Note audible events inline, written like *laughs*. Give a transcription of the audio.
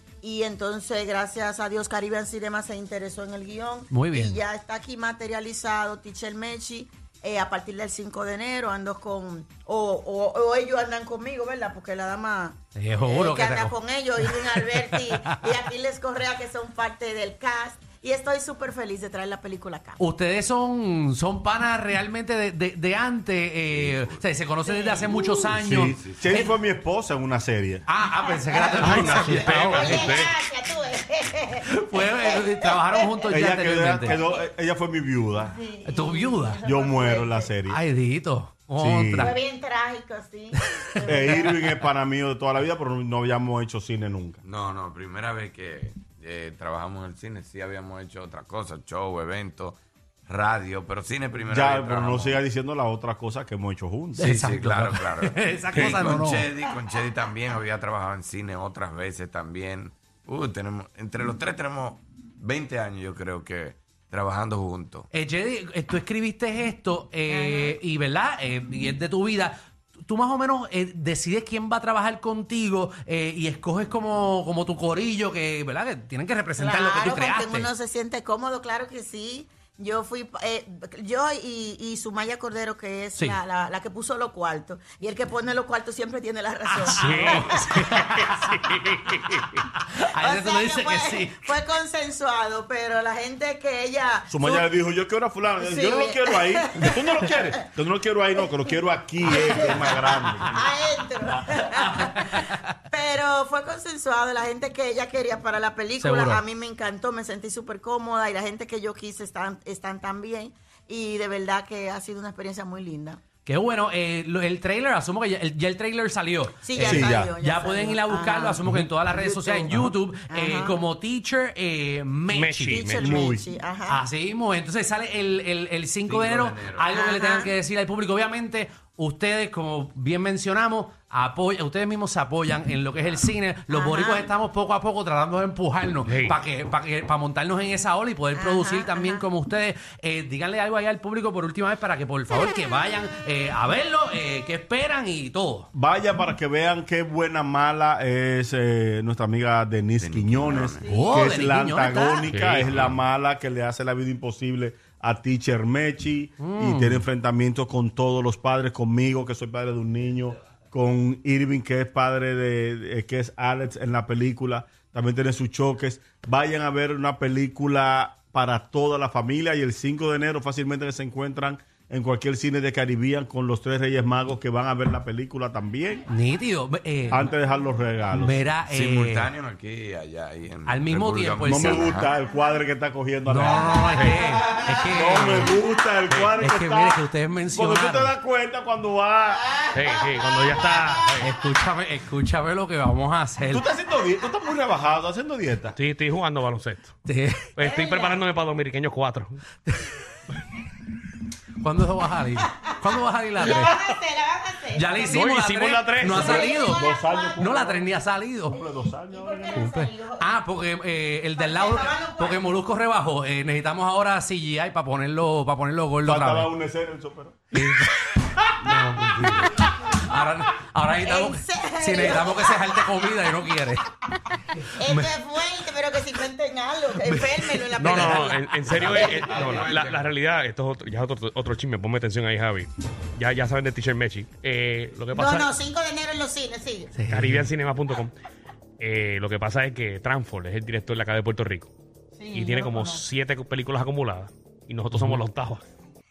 Y entonces, gracias a Dios, Caribbean Cinema se interesó en el guión. Muy bien. Y ya está aquí materializado Teacher Mechi. eh, a partir del 5 de enero ando con... O, o- o ellos andan conmigo, ¿verdad? Porque la dama... Te juro eh, que que te anda co- con ellos, Irving *laughs* Alberti y Aquiles Correa, que son parte del cast. Y estoy súper feliz de traer la película acá. Ustedes son, son panas realmente de, de- de antes, eh, o sea, se conocen desde hace muchos años. Uh, Eh, Sí, sí. Jenny fue mi esposa en una serie. Ah, ah, pensé que era Ay, me asusté, me Oye, asusté. gracias, tú. eh. *laughs* Fue, eh, Trabajaron juntos ya Ella, quedó, anteriormente. quedó- ella fue mi viuda. Tu viuda. Yo muero en la serie. Ay, Dito. Fue Otra. bien trágico, *laughs* sí. Eh, Irving es pana mío de toda la vida, pero no habíamos hecho cine nunca. No, no, primera vez que eh, trabajamos en el cine, sí habíamos hecho otras cosas, show, eventos, radio, pero cine primera vez. Ya, pero no trabajamos. siga diciendo las otras cosas que hemos hecho juntos. Sí, Exacto. sí, claro, claro. *laughs* Esas Y cosas no, con no. Chedi, con Chedi también había trabajado en cine otras veces también. Uh, tenemos, entre los tres tenemos 20 años, yo creo que trabajando juntos. Eh, Jedi, eh, tú escribiste esto eh, y, ¿verdad? Eh, y es de tu vida. Tú más o menos eh, decides quién va a trabajar contigo eh, y escoges como, como tu corillo, que, ¿verdad? Que tienen que representar lo que tú con quien creaste. uno se siente cómodo, claro que sí. Yo fui, eh, yo y, y Sumaya Cordero, que es Sí. la, la- la que puso los cuartos. Y el que pone los cuartos siempre tiene Ah, la razón. Sí, sí, sí. *laughs* A O veces tú sea pues. me dices fue, que sí. fue consensuado, pero la gente que ella... Sumaya le dijo, yo quiero a fulano. Sí. Yo no lo quiero ahí. ¿Tú no lo quieres? Yo no lo quiero ahí, no, que lo quiero aquí, eh, que es más grande. adentro. Pero fue consensuado, la gente que ella quería para la película, Seguro. a mí me encantó, me sentí súper cómoda y la gente que yo quise están, están tan bien y de verdad que ha sido una experiencia muy linda. Qué bueno. eh, lo- el trailer, asumo que ya el, ya el trailer salió. Sí, ya Eh, Sí, ya. salió, ya Ya, pueden salió. ir a buscarlo, Ajá. asumo que en todas las redes sociales, en YouTube, eh, Ajá. como Teacher eh, Mechi. Mechi. Teacher Movie. Menchi, ajá. Así mismo, entonces sale el, el, el 5 de enero, de enero. algo que le Ajá. tengan que decir al público. Obviamente, ustedes, como bien mencionamos, apoya, ustedes mismos se apoyan en lo que es el cine. Los Ajá. boricuas estamos poco a poco tratando de empujarnos Sí. para que, para que, para montarnos en esa ola y poder Ajá, producir también ajá. como ustedes. Eh, díganle algo allá al público por última vez para que por favor que vayan eh, a verlo, eh, que esperan y todo. Vaya para que vean qué buena mala es eh, nuestra amiga Denise, Denise Quiñones, que Quiñones. Oh, es Denise la Quiñones está. antagónica, Sí. es la mala que le hace la vida imposible a Teacher Mechi y tiene enfrentamientos con todos los padres, conmigo que soy padre de un niño, con Irving que es padre de, de- que es Alex en la película, también tiene sus choques. Vayan a ver una película para toda la familia y el 5 de enero fácilmente se encuentran en cualquier cine de Caribbean con los tres Reyes Magos que van a ver la película también Nítido. eh, antes de dejar Ah, los regalos. verá, eh, Simultáneo aquí y allá. y en al mismo República tiempo, el no me Dominicana. gusta el cuadre que está cogiendo No, acá. no, no, es que- es que- No me gusta el cuadro Es que, que está. mire que ustedes mencionaron. Porque tú te das cuenta cuando va. Sí, sí, cuando ya está. eh, sí. Escúchame, escúchame lo que vamos a hacer. Tú estás haciendo dieta, tú estás muy rebajado, estás haciendo dieta. Estoy, estoy jugando baloncesto. Te- Estoy preparándome para Dominiqueños 4. ¿Cuándo eso va a salir? ¿Cuándo va a salir la 3? hacer, la van a hacer. Ya le hicimos, No, la, hicimos 3. la tres. No ha Sí, salido. Dos años. No, la tres. 3 ni ha salido. Dos años. ahora. Ah, porque eh, el del lado, Porque estaban los porque Molusco rebajó. Eh, necesitamos ahora CGI para ponerlo, para ponerlo gordo otra Faltaba vez. un escena en sopero. Ahora, ahora necesitamos, ¿En serio? si necesitamos que se jalte comida y no quiere. Este Es que fuerte, pero que se inventen algo, que enfermenlo en la No, no, película. *laughs* no, en, en serio, eh, eh, no, la, la- la realidad, esto es otro, ya es otro, otro chisme, ponme atención ahí, Javi. Ya, ya saben de Teacher Mechi. Eh, lo que No, pasa no, 5 de enero en los cines, sí. CaribbeanCinema.com. Eh, lo que pasa es que Transford es el director de la Academia de Puerto Rico Sí, y yo tiene lo como conozco. siete películas acumuladas y nosotros somos los octavos.